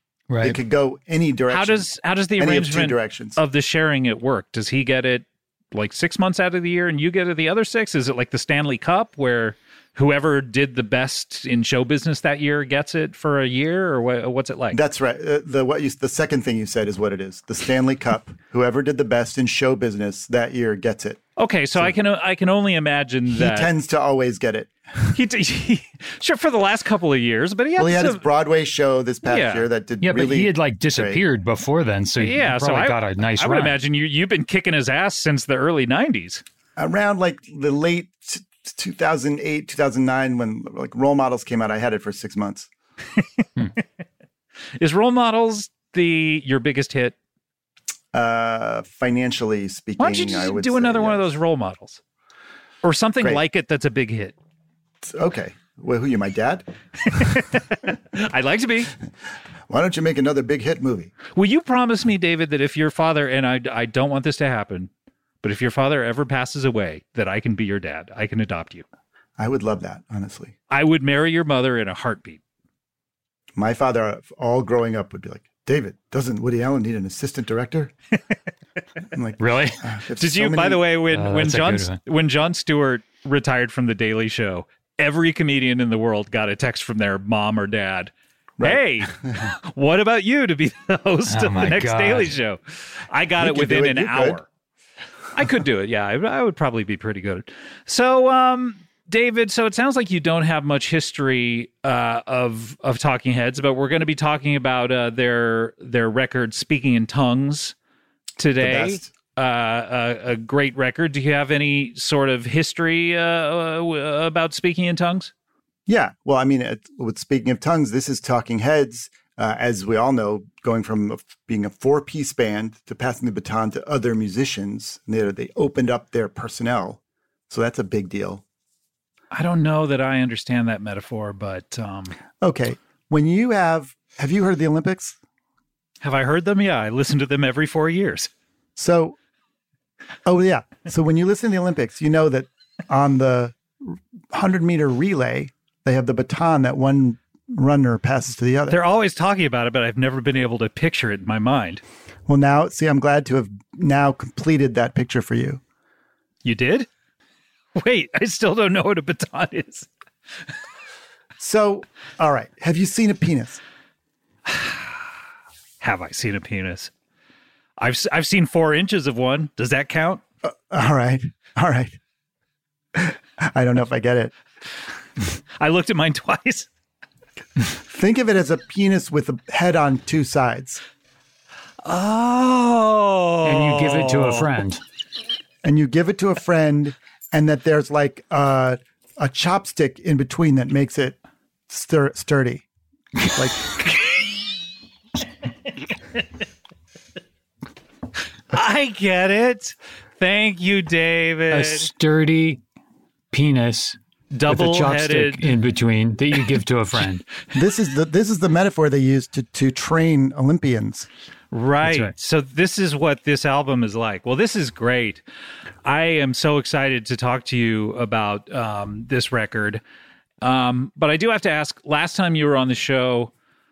it Right. could go any direction. how does how does the any of two arrangement directions? of the sharing it work? Does he get it like six months out of the year and you get it the other six? Is it like the Stanley Cup where whoever did the best in show business that year gets it for a year, or what, what's it like? That's right. Uh, the what you the second thing you said is what it is. The Stanley Cup. Whoever did the best in show business that year gets it. okay, so, I can I can only imagine He that tends to always get it. he, t- he- sure for the last couple of years, but he had, Well, he had his some, Broadway show this past Yeah. year that did yeah, really. but he had like disappeared before then, so he yeah. So probably I got a nice I would run. imagine you you've been kicking his ass since the early '90s. around like the late t- 2008, 2009 when like Role Models came out. I had it for six months. Is role models the your biggest hit? Uh, financially speaking, Why don't you I just would do say another one of yes. those role models, or something Great. like it that's a big hit? Okay. Well, who you, my dad? I'd like to be. Why don't you make another big hit movie? Will you promise me, David, that if your father and I I don't want this to happen, but if your father ever passes away, that I can be your dad. I can adopt you. I would love that, honestly. I would marry your mother in a heartbeat. My father, all growing up, would be like, David, doesn't Woody Allen need an assistant director? I'm like, Really? "Ah, there's Did so you, by many- the way, when Oh, when that's a John good one. when John Stewart retired from the Daily Show, every comedian in the world got a text from their mom or dad. Hey, what about you to be the host Oh of the my next God. Daily Show? I got You it can do within it. an You hour. could. I could do it. Yeah, I, I would probably be pretty good. So, um, David, so it sounds like you don't have much history uh, of of Talking Heads, but we're going to be talking about uh, their their record "Speaking in Tongues" today. best. Uh, a, a great record. Do you have any sort of history uh, uh, w- about speaking in tongues? Yeah. Well, I mean, it, with speaking of tongues, this is Talking Heads, uh, as we all know, going from a, being a four piece band to passing the baton to other musicians. And they, they opened up their personnel. So that's a big deal. I don't know that I understand that metaphor, but um, Okay. When you have, have you heard of the Olympics? have I heard them? Yeah, I listen to them every four years. So, oh yeah. So when you listen to the Olympics, you know that on the hundred meter relay, they have the baton that one runner passes to the other. They're always talking about it, but I've never been able to picture it in my mind. well, now see, I'm glad to have now completed that picture for you. You did? Wait, I still don't know what a baton is. So, all right, have you seen a penis? Have I seen a penis? I've s- I've seen four inches of one. Does that count? All right. All right. I don't know if I get it. I looked at mine twice. Think of it as a penis with a head on two sides, Oh, and you give it to a friend. and you give it to a friend, and that there's like a, a chopstick in between that makes it stur- sturdy. Like, I get it. Thank you, A David. sturdy penis with a chopstick Double-headed. in between that you give to a friend. this is the this is the metaphor they use to to train Olympians. Right. right. So this is what this album is like. Well, this is great. I am so excited to talk to you about um, this record. Um, but I do have to ask last time you were on the show,